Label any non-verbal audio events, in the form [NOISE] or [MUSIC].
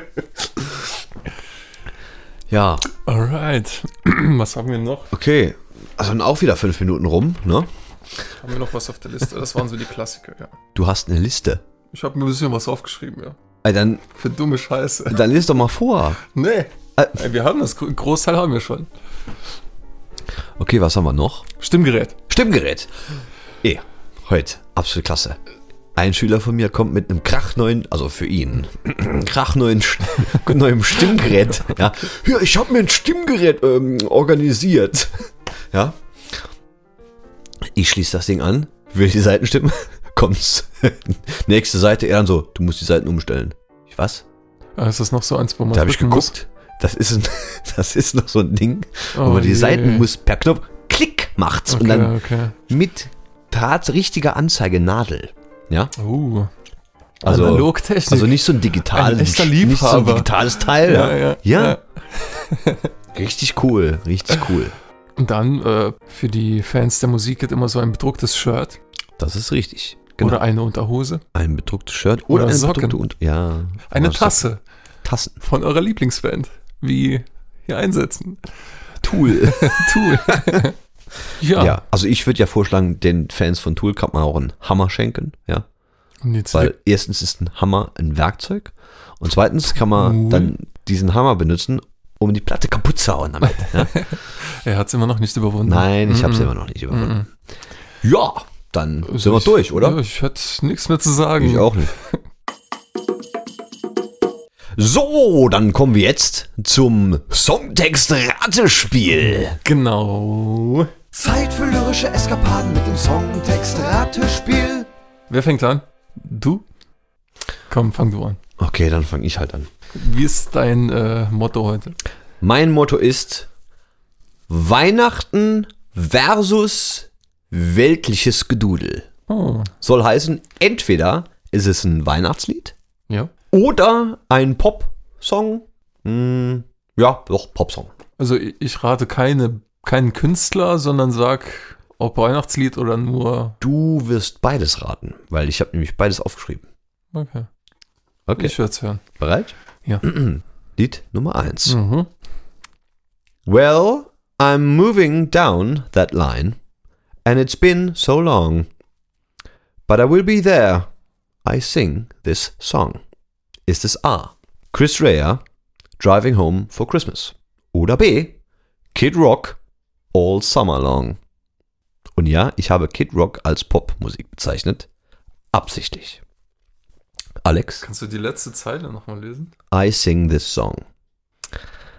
ja, Alright. [CLEARS THROAT] Was haben wir noch? okay. Also dann auch wieder fünf Minuten rum, ne? Haben wir noch was auf der Liste? Das waren so die Klassiker, ja. Du hast eine Liste. Ich habe mir ein bisschen was aufgeschrieben, ja. Ey, Dann, Für dumme Scheiße. dann lies doch mal vor. Nee. Äh. Ey, Wir haben das. Gro- Großteil haben wir schon. Okay, was haben wir noch? Stimmgerät. Stimmgerät. Eh, heute, absolut klasse. Ein Schüler von mir kommt mit einem krachneuen, also für ihn, [CLEARS THROAT] krachneuen Sch- [LAUGHS] neuem Stimmgerät. Ja, ja ich habe mir ein Stimmgerät ähm, organisiert. [LAUGHS] Ja. Ich schließe das Ding an, will die Seiten stimmen, [LAUGHS] kommt's. Nächste Seite, er dann so, du musst die Seiten umstellen. Ich, was? Ah, Ist das noch so eins, wo man Da habe ich drücken geguckt. Das ist, ein, [LAUGHS] das ist noch so ein Ding, muss? aber Oh die je. Seiten muss per Knopf, klick macht's Okay, und dann okay. mit Tat richtiger Anzeigenadel. Ja, Uh. Also- Analogtechnik. also nicht so ein digitales, Ein echter nicht so ein Liebhaber. digitales Teil. Ja, ja, ja. Ja. richtig cool, richtig cool. Und dann äh, für die Fans der Musik gibt immer so ein bedrucktes Shirt Das ist richtig. Genau. oder eine Unterhose, ein bedrucktes Shirt oder, Oder eine Socken. bedruckte und ja, eine oder Tasse Socken. Tassen. von eurer Lieblingsband. Wie hier einsetzen. Tool. [LAUGHS] [LAUGHS] Tool. ja. ja. also ich würde ja vorschlagen, den Fans von Tool kann man auch einen Hammer schenken, ja, Und jetzt weil erstens ist ein Hammer ein Werkzeug und zweitens kann man Tool. dann diesen Hammer benutzen, um die Platte kaputt zu hauen damit. [LAUGHS] Ja? er hat es immer noch nicht überwunden. Nein, ich habe es Mhm. immer noch nicht überwunden. Ja, dann sind wir Also ich, durch, oder? Ja, ich hätte nichts mehr zu sagen. nicht. So, dann kommen wir jetzt zum Songtext-Ratespiel. Genau. Zeit für lyrische Eskapaden mit dem Songtext-Ratespiel. Wer fängt an? Du? Komm, fang du an. Okay, dann fange ich halt an. Wie ist dein äh, Motto heute? Mein Motto ist Weihnachten versus weltliches Gedudel. Oh. Soll heißen, entweder ist es ein Weihnachtslied Ja. Oder ein Pop-Song. Hm, ja, doch, Pop-Song. Also i- ich rate keine, keinen Künstler, sondern sag, ob Weihnachtslied oder nur. Du wirst beides raten, weil ich habe nämlich beides aufgeschrieben. Okay. Okay. Ich werde es hören. Bereit? Ja. [CLEARS THROAT] Lied Nummer 1. Mhm. Well, I'm moving down that line, and it's been so long. But I will be there. I sing this song. Ist es A. Chris Rea, Driving Home for Christmas? Oder B. Kid Rock, All Summer Long? Und ja, ich habe Kid Rock als Popmusik bezeichnet. Absichtlich. Alex, Kannst du die letzte Zeile nochmal lesen? I sing this song.